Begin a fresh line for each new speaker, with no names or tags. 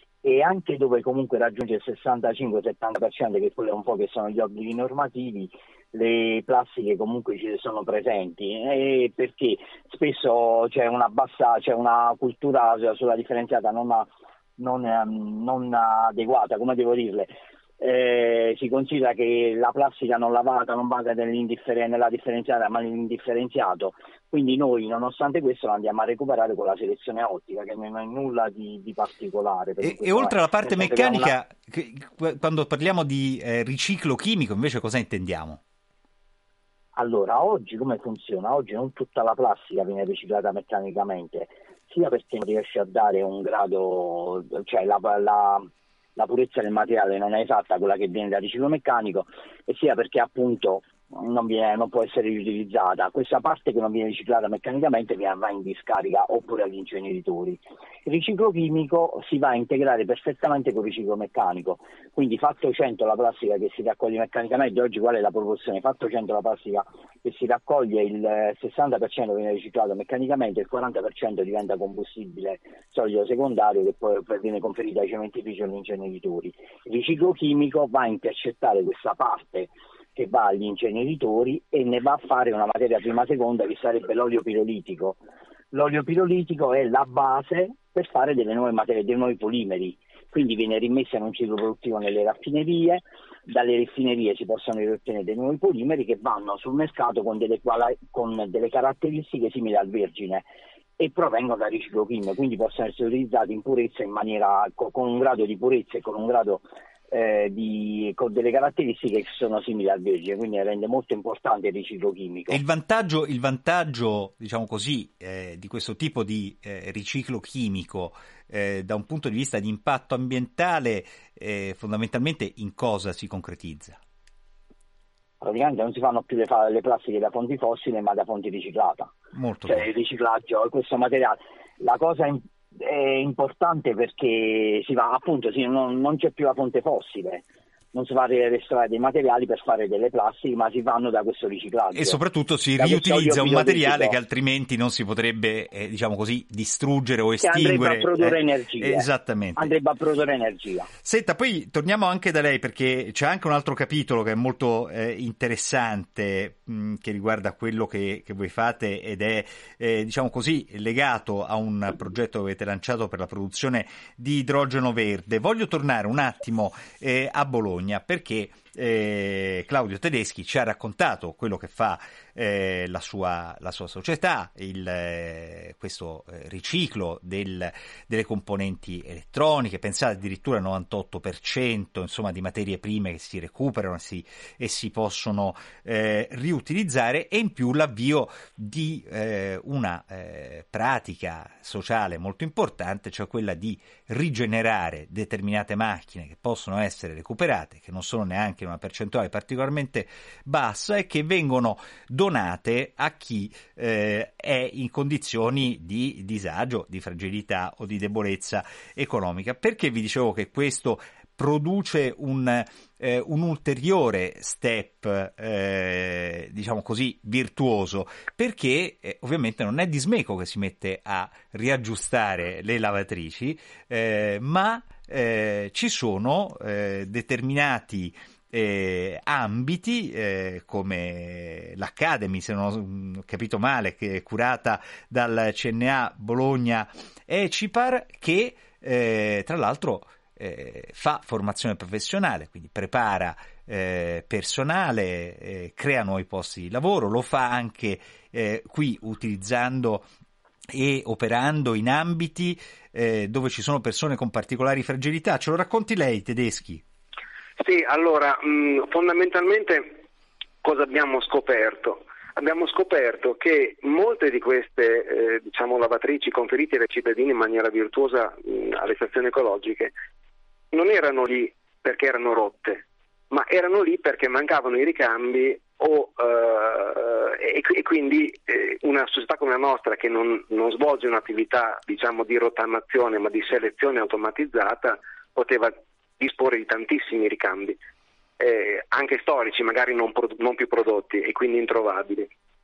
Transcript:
e anche dove comunque raggiunge il 65-70%, che quello è un po' che sono gli obblighi normativi, le plastiche comunque ci sono presenti eh, perché spesso c'è una bassa, c'è una cultura sulla differenziata non, non, ehm, non adeguata, come devo dirle. Eh, si considera che la plastica non lavata non va nella differenziata ma nell'indifferenziato quindi noi nonostante questo la andiamo a recuperare con la selezione ottica che non è nulla di, di particolare
e, e oltre alla parte meccanica una... quando parliamo di eh, riciclo chimico invece cosa intendiamo?
Allora, oggi come funziona? Oggi non tutta la plastica viene riciclata meccanicamente, sia perché non riesce a dare un grado, cioè la, la, la purezza del materiale non è esatta quella che viene da riciclo meccanico, e sia perché appunto non, viene, non, può essere riutilizzata. Questa parte che non viene riciclata meccanicamente va in discarica oppure agli inceneritori. Il riciclo chimico si va a integrare perfettamente con il riciclo meccanico, quindi fatto 100 la plastica che si raccoglie meccanicamente, oggi qual è la proporzione? Fatto 100 la plastica che si raccoglie, il 60% viene riciclato meccanicamente, il 40% diventa combustibile solido secondario che poi viene conferito ai cementifici e agli inceneritori. Il riciclo chimico va a intercettare questa parte che va agli inceneritori e ne va a fare una materia prima seconda che sarebbe l'olio pirolitico. L'olio pirolitico è la base per fare delle nuove materie, dei nuovi polimeri, quindi viene rimessa in un ciclo produttivo nelle raffinerie, dalle raffinerie si possono ottenere dei nuovi polimeri che vanno sul mercato con delle, con delle caratteristiche simili al vergine e provengono da riciclo chimico, quindi possono essere utilizzati in purezza in maniera, con un grado di purezza e con un grado eh, di, con delle caratteristiche che sono simili al vergine, quindi rende molto importante il riciclo chimico.
E il vantaggio, il vantaggio diciamo così, eh, di questo tipo di eh, riciclo chimico eh, da un punto di vista di impatto ambientale eh, fondamentalmente in cosa si concretizza?
Praticamente non si fanno più le, le plastiche da fonti fossili ma da fonti riciclate.
Molto
cioè, il riciclaggio, questo materiale. La cosa è importante perché si va, appunto, sì, non, non, c'è più la fonte fossile, non si va a estrarre dei materiali per fare delle plastiche, ma si vanno da questo riciclaggio.
E soprattutto si riutilizza un materiale che altrimenti non si potrebbe, eh, diciamo così, distruggere o estinguere.
Che andrebbe a produrre
eh,
energia.
Esattamente.
Andrebbe a produrre energia.
Senta, poi torniamo anche da lei perché c'è anche un altro capitolo che è molto eh, interessante mh, mm, che riguarda quello che, che, voi fate ed è, eh, diciamo così, legato a un progetto che avete lanciato per la produzione di idrogeno verde. Voglio tornare un attimo eh, a Bologna Bologna perché eh, Claudio Tedeschi ci ha raccontato quello che fa eh, la, sua, la, sua, società, il, eh, questo eh, riciclo del, delle componenti elettroniche, pensate addirittura al 98% insomma, di materie prime che si recuperano si, e si possono eh, riutilizzare e in più l'avvio di eh, una pratica sociale molto importante, cioè quella di rigenerare determinate macchine che possono essere recuperate, che non sono neanche una percentuale particolarmente bassa e che vengono donate a chi eh, è in condizioni di disagio, di fragilità o di debolezza economica. Perché vi dicevo che questo produce un, eh, un ulteriore step, eh, diciamo così, virtuoso, perché eh, ovviamente non è Dismeco che si mette a riaggiustare le lavatrici, eh, ma eh, ci sono eh, determinati eh, ambiti eh, come l'Academy, se non ho capito male, che è curata dal CNA Bologna e Cipar, che eh, tra l'altro eh, fa formazione professionale, quindi prepara eh, personale, eh, crea nuovi posti di lavoro, lo fa anche qui utilizzando e operando in ambiti dove ci sono persone con particolari fragilità. Ce lo racconti lei, Tedeschi?
Sì, allora, mh, fondamentalmente cosa abbiamo scoperto? Abbiamo scoperto che molte di queste eh, diciamo, lavatrici conferite dai cittadini in maniera virtuosa mh, alle stazioni ecologiche non erano lì perché erano rotte, ma erano lì perché mancavano i ricambi o, eh, e, e, quindi eh, una società come la nostra che non, non svolge un'attività diciamo, di rottamazione ma di selezione automatizzata poteva disporre di tantissimi ricambi, eh, anche storici, magari non, pro- non più prodotti e quindi introvabili.